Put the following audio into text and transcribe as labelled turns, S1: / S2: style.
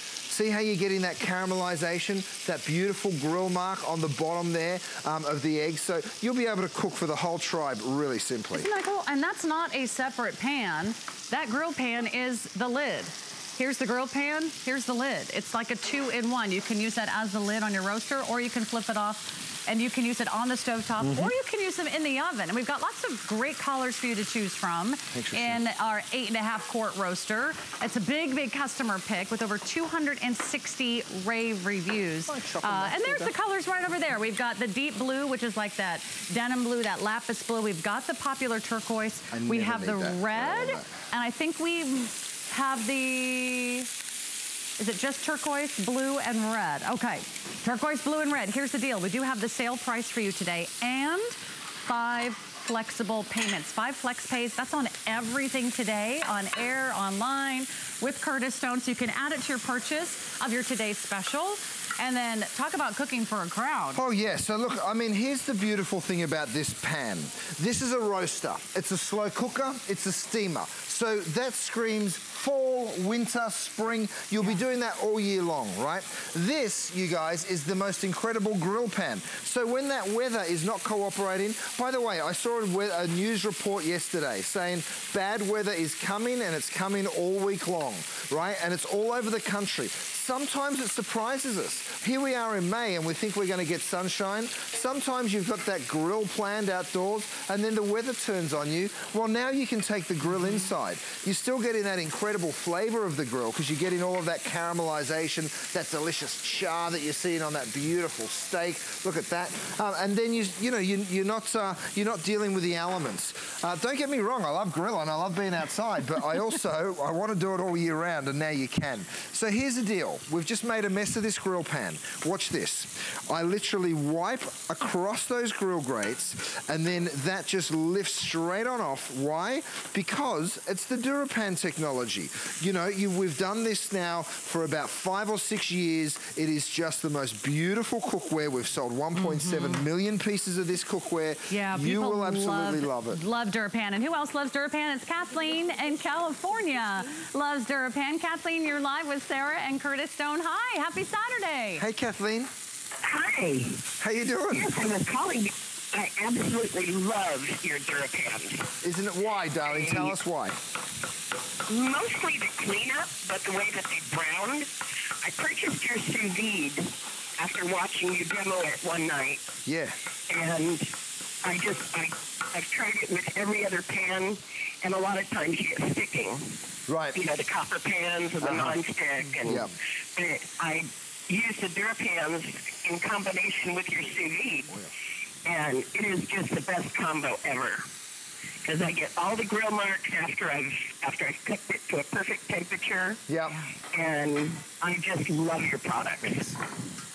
S1: See how you're getting that caramelization, that beautiful grill mark on the bottom there um, of the egg. So you'll be able to cook for the whole tribe really simply.
S2: Isn't that cool? And that's not a separate pan. That grill pan is the lid. Here's the grill pan, here's the lid. It's like a two-in-one. You can use that as the lid on your roaster, or you can flip it off and you can use it on the stovetop,
S1: Mm-hmm.
S2: or you can use them in the oven. And we've got lots of great colors for you to choose from in our eight and a half quart roaster. It's a big, big customer pick with over 260 rave reviews. Uh, and there's the colors right over there. We've got the deep blue, which is like that denim blue, that lapis blue. We've got the popular turquoise. We have the
S1: need that. I
S2: red, and I think we have the, is it just turquoise, blue, and red? Okay, turquoise, blue, and red. Here's the deal. We do have the sale price for you today, and five flexible payments. Five flex pays, that's on everything today, on air, online, with Curtis Stone, so you can add it to your purchase of your today's special. And then talk about cooking for a crowd.
S1: Oh yeah, so look, I mean, here's the beautiful thing about this pan. This is a roaster. It's a slow cooker, it's a steamer. So that screams fall, winter, spring. You'll be doing that all year long, right? This, you guys, is the most incredible grill pan. So when that weather is not cooperating, by the way, I saw a, a news report yesterday saying bad weather is coming and it's coming all week long, right? And it's all over the country. Sometimes it surprises us. Here we are in May and we think we're going to get sunshine. Sometimes you've got that grill planned outdoors and then the weather turns on you. Well, now you can take the grill inside. You're still getting that incredible flavor of the grill because you're getting all of that caramelization, that delicious char that you're seeing on that beautiful steak. Look at that. Um, and then you, you know, you, you're not uh, you're not dealing with the elements. Uh, don't get me wrong. I love grilling. I love being outside, but I also I want to do it all year round, and now you can. So here's the deal. We've just made a mess of this grill pan. Watch this. I literally wipe across those grill grates, and then that just lifts straight on off. Why? Because it's the Durapan technology. You know, you, we've done this now for about five or six years. It is just the most beautiful cookware. We've sold 1.7 mm-hmm. million pieces of this cookware.
S2: Yeah,
S1: you will absolutely love, it.
S2: Love Durapan. And who else loves Durapan? It's Kathleen in California. Loves Durapan. Kathleen, you're live with Sarah and Curtis Stone. Hi, happy Saturday.
S1: Hey, Kathleen,
S3: Hi.
S1: how you doing?
S3: Yes, I was calling. you. I absolutely love your Durapan.
S1: Isn't it why, darling? Tell us why.
S3: Mostly the cleanup, but the way that they browned. I purchased your sous vide after watching you demo it one night,
S1: Yeah.
S3: and I just I I've tried it with every other pan, and a lot of times you get sticking.
S1: Right.
S3: You know the copper pans and the
S1: Uh-huh.
S3: non-stick, and
S1: Yep.
S3: I use the Durapans in combination with your sous vide, and it is just the best combo ever. because I get all the grill marks after I've after I've cooked it to a perfect temperature,
S1: Yep.
S3: and I just love your products.